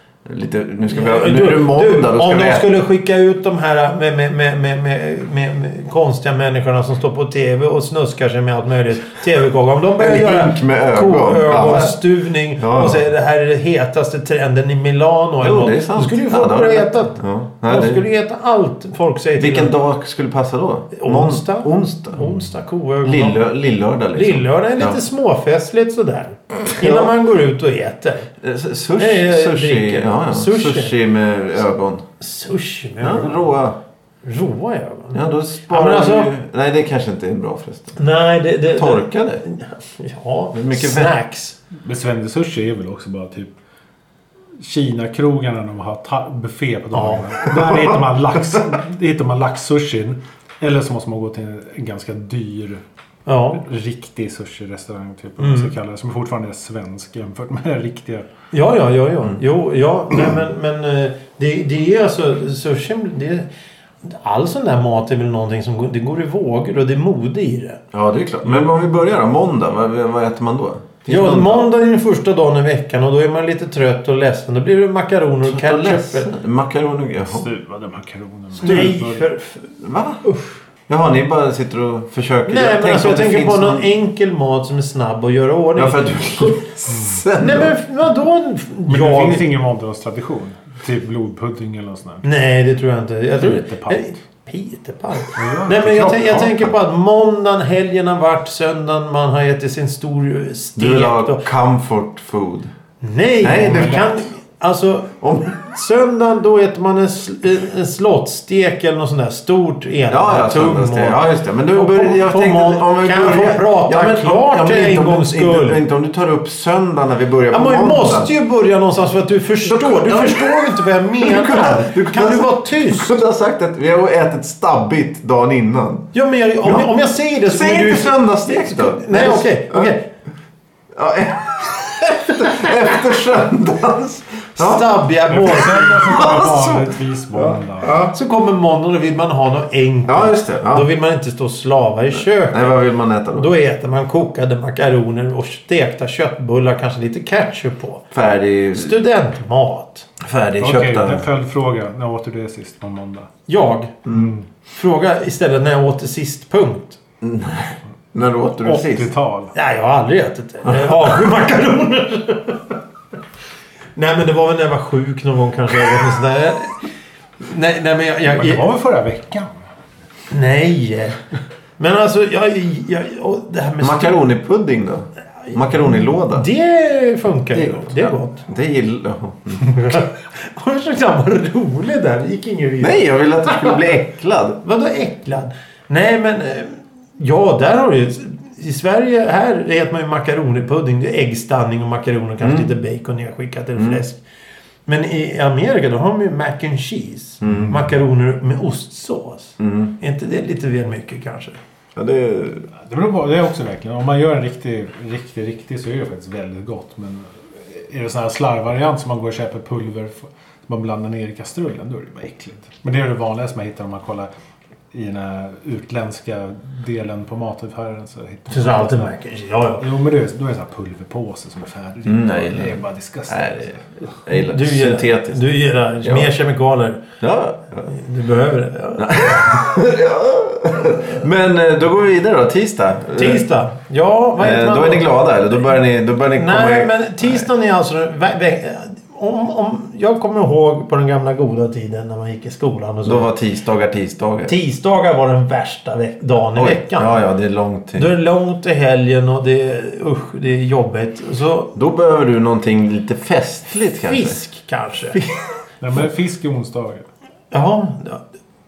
lite nu, ska vi, Du, nu är det du, måndag, då ska om vi de äta. skulle skicka ut de här äh, med, med, med, med, med, med, med konstiga människorna som står på TV och snuskar sig med allt möjligt. TV-kaka. Om de börjar En göra hink med ögon. koögonstuvning Ja. och säger det här är den hetaste trenden i Milano eller Jo, det är något. Då sant. Alltså, skulle ju Ja, folk det har börja du äta. rätt. Ja. Nej, de det- skulle ju äta allt folk säger till Vilken dem. dag skulle passa då? Onsdag. Mån- Onsdag. Onsdag, koögon. Lillö- Lillördag liksom. Lillördag är lite Ja. småfestligt sådär. Innan Ja. man går ut och äter. Eh, s- Sushi, Nej, eh, sushi, dricker. ja, ja. Sushi. Sushi. med ögon. Sushi med Ja, ögon. råa. råa ögon. Ja, då Ja, sparar men du alltså- ju... Nej, det kanske inte är bra förresten. Nej, det... det det- Torkade? Ja, Hur mycket snacks. Men Svennesushi är väl också bara typ Kina-krogarna när de har ta- buffé på dagarna. Där hittar man, lax, där hittar man laxsushin. Eller så måste man gå till en ganska dyr Ja. riktig sushi-restaurang. Typ, vad man ska kalla det, som fortfarande är svensk jämfört med den riktiga. Ja, ja, ja, Mm. ja. Jo, ja. Nej, men, men eh, det, det är alltså sushin. Det, all sån där mat är väl någonting som går, det går i vågor och det är mode i det. Ja, det är klart. Men om vi börjar då, måndag. Vad, vad äter man då? Finns Ja, någon- måndag är den första dagen i veckan och då är man lite trött och ledsen. Då blir det makaroner och Jag är ketchup. ledsen. Makaroner? Jaha. Stuvade makaroner. Nej, Stuvade. för, för, Va? Jaha, ni bara sitter och försöker. nej men tänker alltså, om jag det tänker finns på någon enkel mat som är snabb att göra i ordning. Ja, för att du är ledsen. Nej, men vadå? Men det Jag- finns ingen måndagstradition. Typ blodpudding eller något sånt där. Nej, det tror jag inte. Jag tror, Peterpalt. Eh, Peterpalt? Ja, Nej, men jag, klart. tän- jag tänker på att måndagen, helgen har varit, söndagen, man har ätit sin stor Du vill stek. ha Och... comfort food. Nej, Nej, det- man kan... Alltså, Om... söndagen då äter man en, sl- eh, en slottstek eller något sånt där stort enat. Ja, ja, tum söndags och- det. Ja, just det. Men du Och på- börjar... Jag på tänkte... mån- kan jag få prata klart en inte om gång du- skull? Inte, inte om du tar upp söndag när vi börjar Ja, på man måndag. måste ju börja någonstans för att du förstår. Du Ja. förstår ju inte vad jag Du kunde- menar. du kunde- kan du vara tyst? kunde ha sagt att vi har ätit stabbigt dagen innan. Ja, men jag, om, jag, om jag säger det så Säg blir du... inte söndagsstek då. Nej, okej. Ja. okej. Ja, efter, efter söndagens. Ja. Stabbiga mål. Söndag så kommer vanligtvis måndag. Så kommer måndagen och vill man ha något enkelt. Ja, just det. Ja. Då vill man inte stå och slava i köket. Nej, vad vill man äta då? Då äter man kokade makaroner och stekta köttbullar, kanske lite ketchup på. Färdig, Studentmat. Okej, färdigköpta. en följdfråga. När åt du det sist på måndag? Jag. Fråga istället när jag åt det sist, punkt. När åt du det sist? 80-tal. Nej, jag har aldrig ätit det. Jag avskyr makaroner. nej, men det var väl när jag var sjuk någon gång kanske. eller något sånt där. Nej, nej, men jag... jag, Men det var väl förra veckan? Nej. Men alltså, jag, jag, och det här med... Makaronipudding då? Makaronilåda. Det funkar Det ju. är gott. Det är Ja. gott. Det gillar jag. Hon försökte vara rolig där. Det gick ingen vidare. Nej, jag ville att du skulle bli äcklad. Vadå äcklad? Nej men... eh, Ja, där har du ju... I Sverige, här äter man ju makaronerpudding. Det är äggstanning och makaroner. Mm. Kanske lite bacon nedskickat eller fläsk. Men i Amerika då har de ju mac and cheese. Mm. Makaroner med ostsås. Är inte det lite väl mycket kanske? Ja, det... Det beror på, det är också verkligen. Om man gör en riktig, riktig, riktig så är det faktiskt väldigt gott. Men är det sån här slarvvariant som man går och köper pulver f- som man blandar ner i kastrullen, då är det bara äckligt. Men det är det vanligaste man hittar om man kollar i den här utländska delen på mataffären. Så hittar Finns man alltid mac and cheese. Ja, ja. Jo, men det är, då är det sån här pulverpåse som är färdig. Mm, nej, det är nej. bara disgusting. Nej, det- jag gillar Du gillar, syntetiskt. du gillar Ja. mer kemikalier. Ja. ja. Du behöver det. Ja. Men eh, då går vi vidare då. Tisdag. Eh, Tisdag. Ja, vad heter Eh, man Då är ni glada eller? Då börjar ni, då börjar ni komma Nej, i- men tisdagen är alltså... den ve- ve- Om, om, jag kommer ihåg på den gamla goda tiden när man gick i skolan och så. Då var tisdagar tisdagar. Tisdagar var den värsta ve- dagen i Oj, veckan. Ja, ja, det är lång tid. Då är det långt till helgen och det är, usch, det är jobbigt. Så Då behöver du någonting lite festligt kanske. fisk kanske. Nej, men fisk är onsdagar. Jaha. ja.